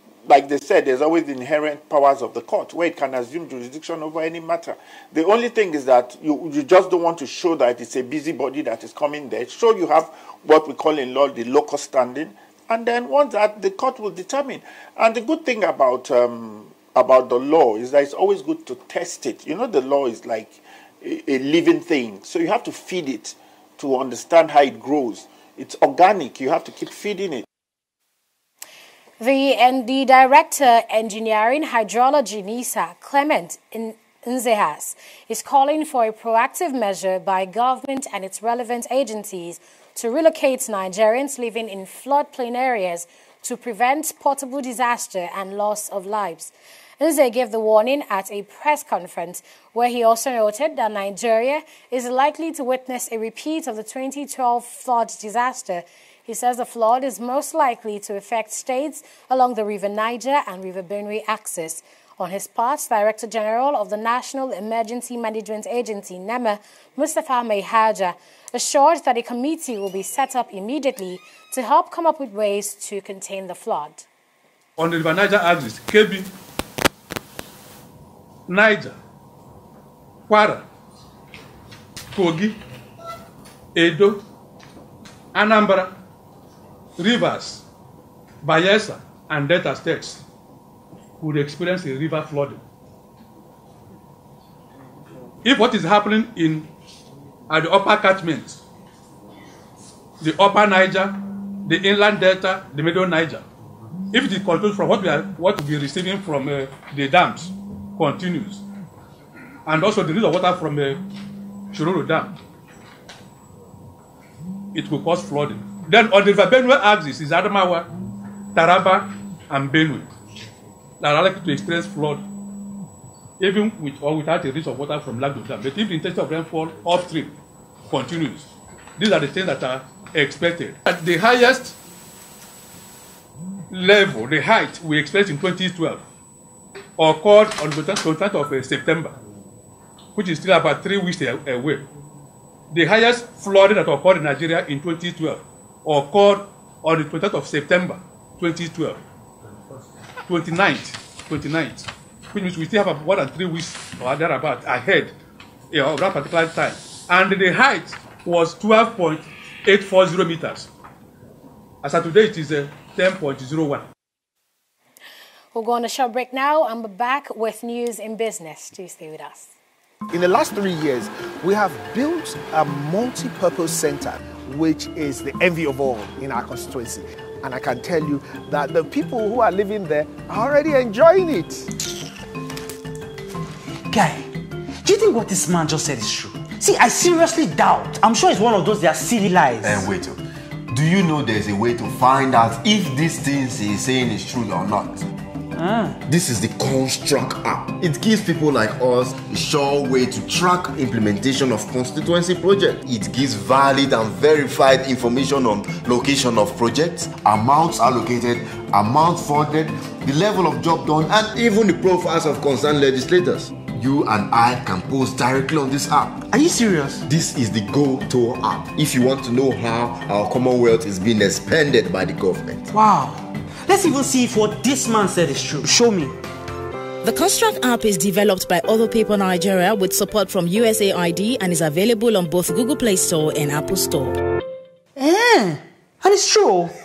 like they said, there's always the inherent powers of the court where it can assume jurisdiction over any matter. The only thing is that you, you just don't want to show that it's a busybody that is coming there. Show you have what we call in law the locus standing, and then once that the court will determine. And the good thing about um, about the law is that it's always good to test it. You know, the law is like a, a living thing, so you have to feed it to understand how it grows. It's organic. You have to keep feeding it. The, and the Director Engineering Hydrology NIHSA, Clement Nze has, is calling for a proactive measure by government and its relevant agencies to relocate Nigerians living in floodplain areas to prevent potable disaster and loss of lives. Nze gave the warning at a press conference where he also noted that Nigeria is likely to witness a repeat of the 2012 flood disaster he says the flood is most likely to affect states along the River Niger and River Benue axis. On his part, Director General of the National Emergency Management Agency, NEMA, Mustapha Maihaja, assured that a committee will be set up immediately to help come up with ways to contain the flood. On the River Niger axis, Kebbi, Niger, Kwara, Kogi, Edo, Anambra, rivers, Bayelsa, and Delta states would experience a river flooding. If what is happening in at the upper catchment the upper Niger, the inland delta, the middle Niger. If it continues from what we are what we are receiving from uh, the dams continues, and also the release of water from the uh, Shiroro Dam, it will cause flooding. Then on the Benue axis is Adamawa, Taraba, and Benue that are likely to experience flood, even with or without a release of water from Lagdo Dam. But if the intensity of rainfall upstream continues, these are the things that are expected. At the highest level, the height we experienced in 2012 occurred on the 29th of uh, September, which is still about three weeks away. The highest flooding that occurred in Nigeria in 2012 occurred on the 20th of September 2012. 29th, 29th, which means we still have more than three weeks or thereabout ahead you know, of that particular time. And the height was 12.840 meters. As of today, it is uh, 10.01. We'll go on a short break now and we're back with news in business. Do stay with us. In the last three years, we have built a multi-purpose center, which is the envy of all in our constituency. And I can tell you that the people who are living there are already enjoying it. Guy, do you think what this man just said is true? See, I seriously doubt. I'm sure it's one of those their silly lies. And wait, oh. do you know there's a way to find out if these things he's saying is true or not? Ah. This is the Construct app. It gives people like us a sure way to track implementation of constituency projects. It gives valid and verified information on location of projects, amounts allocated, amount funded, the level of job done, and even the profiles of concerned legislators. You and I can post directly on this app. Are you serious? This is the Go Tour app if you want to know how our Commonwealth is being expanded by the government. Wow. Let's even see if what this man said is true. Show me. The Construct app is developed by OrderPaper Nigeria with support from USAID and is available on both Google Play Store and Apple Store. Eh, and it's true.